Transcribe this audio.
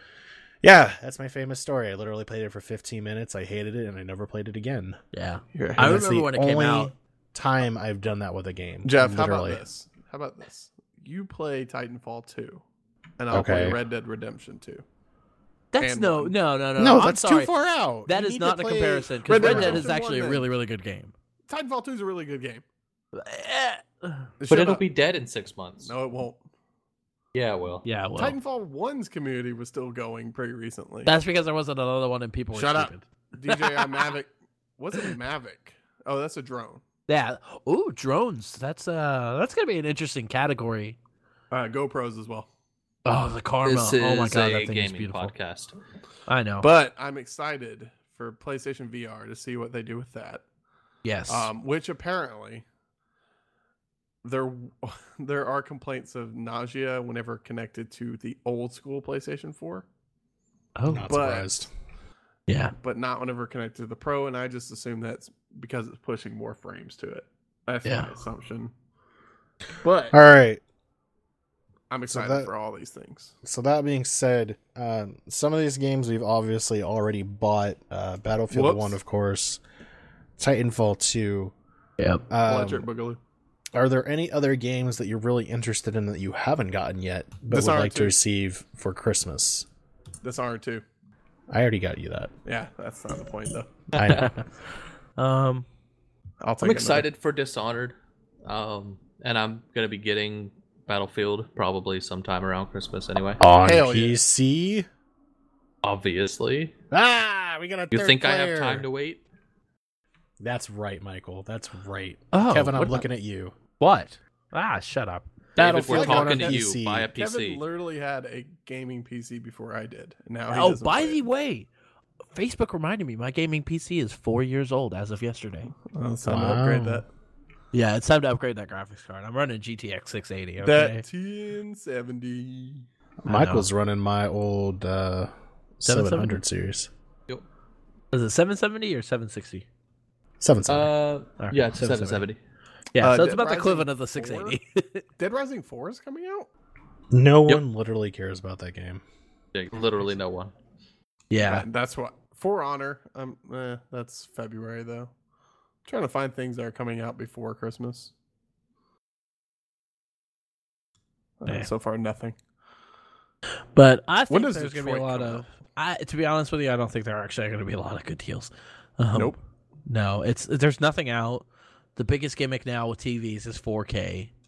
Yeah, that's my famous story. I literally played it for 15 minutes. I hated it, and I never played it again. Yeah. You're a I And hater. that's remember the when it came only out. Time I've done that with a game. Jeff, how literally. about this? How about this? You play Titanfall 2, and I'll play Okay. Red Dead Redemption 2 That's And no, one. no, no, no. No, I'm that's sorry. too far out. That You is need not to a play- comparison because Red Red, Dead Dead is Redemption actually one a then. really, really good game. Titanfall 2 is a really good game. But Shut it'll up. be dead in six months. No, it won't. Yeah, it will. Yeah, well, Titanfall 1's community was still going pretty recently. that's because there wasn't another one and people were Shut up. stupid. DJI Mavic. What's a Mavic? Oh, that's a drone. Yeah. Ooh, drones. That's uh, that's gonna be an interesting category. Uh, GoPros as well. Oh, the karma. This is oh my god, a that thing is gaming beautiful. podcast. I know. But I'm excited for PlayStation VR to see what they do with that. yes. um, which apparently there there are complaints of nausea whenever connected to the old school PlayStation 4, oh, Not but- surprised. yeah. but not whenever connected to the Pro. And I just assume that's because it's pushing more frames to it. That's my Yeah. assumption. But All right. I'm so excited that- for all these things. So that being said, um, some of these games we've obviously already bought. Uh, Battlefield Whoops. One, of course. Titanfall Two. Yep. Electric Um, Boogaloo. are there any other games that you're really interested in that you haven't gotten yet but would Dishonored like to 2. receive for Christmas? Dishonored 2. I already got you that. Yeah, that's not the point though. I know. Um. I'll take I'm another- excited for Dishonored, um, and I'm gonna be getting Battlefield probably sometime around Christmas anyway. On Hell yeah. PC. Obviously, Ah, we got a. you third think I player. have time to wait? That's right, Michael. That's right. Oh, Kevin, what I'm about- looking at you. What? Ah, shut up. David, we're Battlefield on talking to you. PC. Buy a Kevin PC. literally had a gaming PC before I did. And now he Oh, doesn't by play the it. way, Facebook reminded me my gaming PC is four years old as of yesterday. Oh, it's time to upgrade Wow. that. Yeah, it's time to upgrade that graphics card. I'm running GTX 680. Okay. That 1070. know. Michael's running my old uh, 770? 700 series. Is it 770 or 760? 770. Uh, Alright, yeah, it's 770. 770. Yeah, Uh, so it's Dead about the Rising equivalent of the 4? 680. Dead Rising 4 is coming out? no yep. one literally cares about that game. Like, Literally no one. yeah. That- that's what. For Honor. Um, eh, that's February, though. I'm trying to find things that are coming out before Christmas. Uh, Yeah. So far, nothing. But I think When does there's going to be a Detroit lot come of. out? I, to be honest with you, I don't think there are actually going to be a lot of good deals. Um, nope. No, it's there's nothing out. The biggest gimmick now with TVs is 4K.